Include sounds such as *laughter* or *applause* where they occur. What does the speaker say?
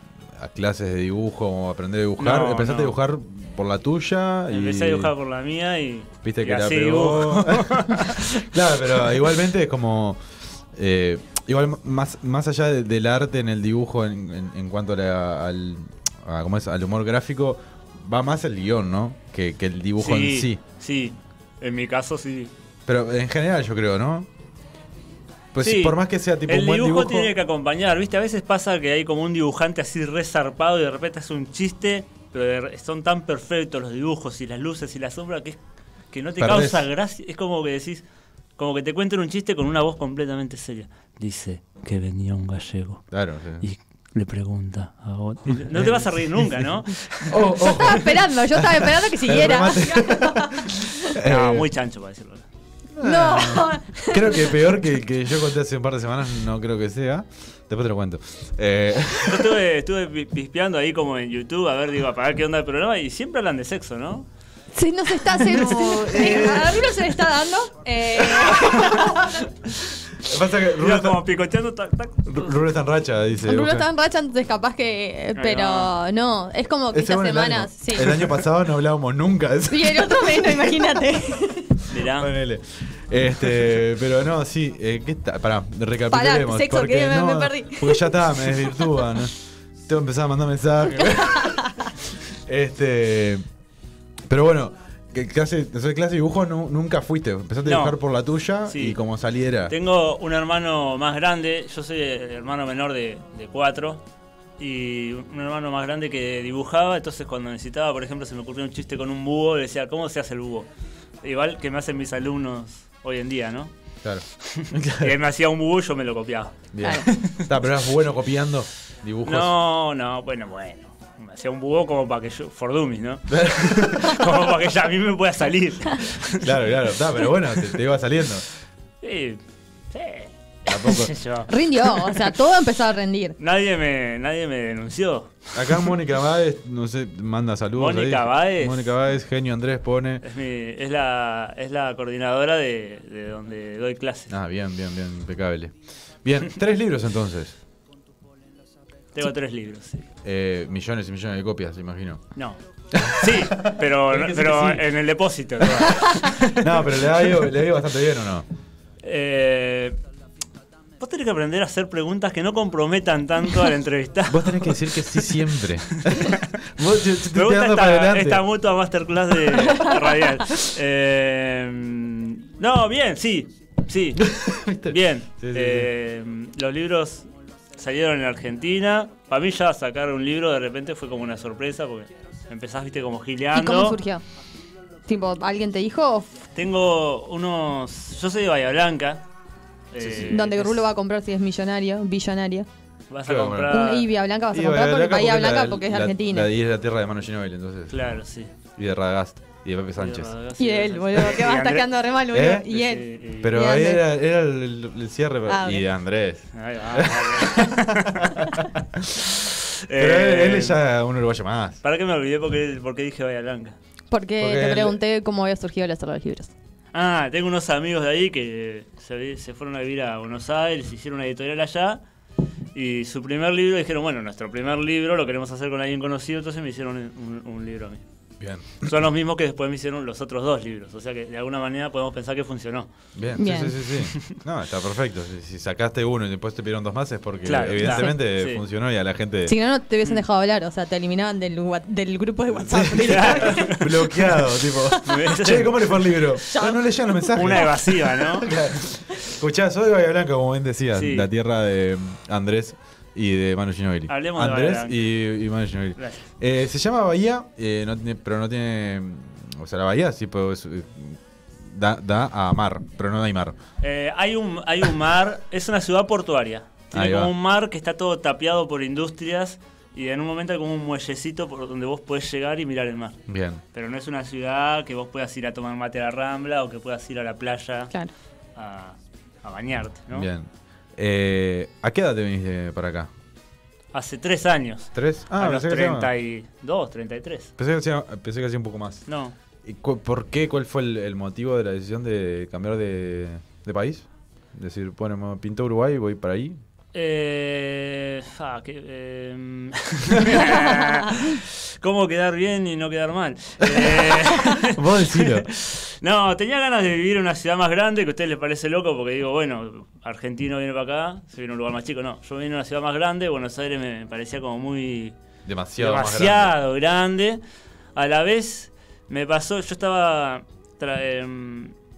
a clases de dibujo o aprender a dibujar. No, Empezaste a no. dibujar por la tuya. Empecé y a dibujar por la mía y. Viste y que la así pegó. dibujo. *laughs* claro, pero igualmente es como. eh, igual más, más allá de- del arte en el dibujo en, en- en cuanto a la- al, a- ¿cómo es? al humor gráfico, va más el guión, ¿no? Que, que el dibujo en sí. Sí, en mi caso sí. Pero en general yo creo, ¿no? Pues Sí, por más que sea tipo el un buen dibujo, dibujo... tiene que acompañar, ¿viste? A veces pasa que hay como un dibujante así resarpado y de repente hace un chiste, pero de re- son tan perfectos los dibujos y las luces y la sombra que, es- que no te Perdés. causa gracia. Es como que decís, como que te cuentan un chiste con una voz completamente seria. Dice que venía un gallego. Claro, Y le pregunta a *laughs* otro. No te vas a reír nunca, ¿no? Oh, Yo estaba esperando, yo estaba esperando que siguiera. no, muy chancho para decirlo. no. *laughs* Creo que peor que el que yo conté hace un par de semanas, no creo que sea. Después te lo cuento. Eh, *laughs* Yo estuve, estuve pi- pispeando ahí como en YouTube, a ver, digo, a pagar qué onda el programa y siempre hablan de sexo, ¿no? Sí, no se está haciendo. eh. A mí no se le está dando. Eh, pasa que Rulo Mira, está, como picoteando, tac, tac. Ru- Rulo está en racha, dice. Rulo Boca. está en racha, entonces capaz que. Pero no, es como que Ese estas bueno, el año- semanas. Sí. El año pasado no hablábamos nunca de eso. Y el otro menos, *laughs* imagínate. Mirá. Ponele. *laughs* Este, pero no, sí, eh, ¿qué está? Pará, recapitulemos. Pará, sexo, porque que me- no, me perdí. Porque ya está, me *laughs* desvirtúa, ¿no? Tengo que empezar a mandar mensajes. este. Pero bueno, que clase, soy clase de dibujo nu- nunca fuiste. Empezaste a No. dibujar por la tuya Sí. y como saliera. Tengo un hermano más grande, yo soy el hermano menor de, de cuatro, y un hermano más grande que dibujaba, entonces cuando necesitaba, por ejemplo, se me ocurrió un chiste con un búho, le decía, ¿cómo se hace el búho? Igual que me hacen mis alumnos hoy en día, ¿no? *laughs* Claro. Y él me hacía un búho, yo me lo copiaba. Bien. Está, pero eras bueno copiando dibujos. No, no, bueno, bueno. Me hacía un búho como para que yo, for dummies, *laughs* ¿no? como para que ya a mí me pueda salir. Claro, claro, está, pero bueno, te, te iba saliendo. Sí, sí. Tampoco. qué sé yo. Rindió, o sea, todo empezó a rendir. Nadie me, nadie me denunció. *laughs* Acá Mónica Báez, no sé, manda saludos. Mónica ahí. Báez. Mónica Báez, genio Andrés pone. Es, mi- es la, es la coordinadora de, de donde doy clases. Ah, bien, bien, bien, impecable. *laughs* Bien, tres libros entonces. Tengo tres libros, sí. Eh, millones y millones de copias, imagino. *laughs* No. Sí, pero, Tenés que decir pero que sí. en el depósito. ¿no? No, pero le ha ido, le ha ido bastante bien o no. Eh, vos tenés que aprender a hacer preguntas que no comprometan tanto al entrevistado. Vos tenés que decir que sí siempre. *laughs* Vos te, te- te Me gusta dando para esta, adelante. esta mutua masterclass *laughs* de radial. Eh, no, bien, sí. *laughs* Sí. Bien. Sí, sí, Eh, Los libros salieron en Argentina. Para mí ya sacar un libro de repente fue como una sorpresa porque empezás, viste, como ¿Y cómo gileando. surgió? Tipo, ¿alguien te dijo? o f- Tengo unos... Yo soy de Bahía Blanca. eh, Donde es- Rulo va a comprar si es millonario, billonario. Vas a Claro, comprar... Un Ibia Blanca vas a Y comprar porque Bahía la- Blanca porque es la- Argentina. La, y es la tierra de Mano Ginóbili, entonces. Claro, sí. Y de Radagast. Y de Pepe Sánchez. Y él, boludo, que va a estar Andrés- quedando re mal, boludo. ¿Eh? Y él. Pero Y ahí Andrés. era, era el, el cierre. pero- Ah, ok. y de Andrés. Ahí va, *laughs* vale. Pero él, él Eh, es ya un uruguayo más. ¿Para qué me olvidé porque, porque dije Bahía Blanca? Porque, porque te él- pregunté cómo había surgido el hacer los libros. Ah, tengo unos amigos de ahí que se, vi- se fueron a vivir a Buenos Aires, hicieron una editorial allá y su primer libro dijeron, bueno, nuestro primer libro lo queremos hacer con alguien conocido, entonces me hicieron un, un libro a mí. Bien. Son los mismos que después me hicieron los otros dos libros, o sea que de alguna manera podemos pensar que funcionó. Bien, Bien. Sí, sí, sí, sí. No, está perfecto. Si, si sacaste uno y después te pidieron dos más es porque Claro, evidentemente claro, sí. funcionó y a la gente Si no, no te hubiesen dejado hablar, o sea, te eliminaban del, wa- del grupo de *laughs* WhatsApp. bloqueado, tipo. *laughs* che, ¿cómo le fue al libro? No, no leían los mensajes. Una *laughs* evasiva, ¿no? Escuchá, soy de Bahía Blanca, como bien decías, Sí. la tierra de mm, Andrés y de Manu Ginobili. Hablemos de Andrés Bahía Blanca. y, y Manu Ginobili. Gracias. Eh, se llama Bahía, eh, no tiene- pero no tiene. O sea, la bahía sí pues, eh, da, da a mar, pero no da y mar. Eh, hay, un, hay un mar, es una ciudad portuaria. Tiene Ahí como va. un mar que está todo tapiado por industrias y en un momento hay como un muellecito por donde vos podés llegar y mirar el mar. Bien. Pero no es una ciudad que vos puedas ir a tomar mate a la rambla o que puedas ir a la playa Claro. a, a bañarte, ¿no? Bien. Eh, ¿A qué edad te viniste para acá? Hace tres años. ¿Tres? Ah, a los pensé que se llama- 32, 33. Pensé que, hacía- pensé que hacía un poco más. No. ¿Y cu- ¿Por qué? ¿Cuál fue el, el motivo de la decisión de cambiar de, de país? Decir, bueno, me pinto Uruguay, voy para ahí. Eh, ah, que, em, *laughs* ¿Cómo quedar bien y no quedar mal? Eh, Vos decilo. *laughs* No, tenía ganas de vivir en una ciudad más grande, que a ustedes les parece loco, porque digo, bueno, argentino viene para acá, se viene a un lugar más chico. No, yo vine a una ciudad más grande, Buenos Aires me parecía como muy Demasiado más demasiado grande. A la vez me pasó, yo estaba tra- em,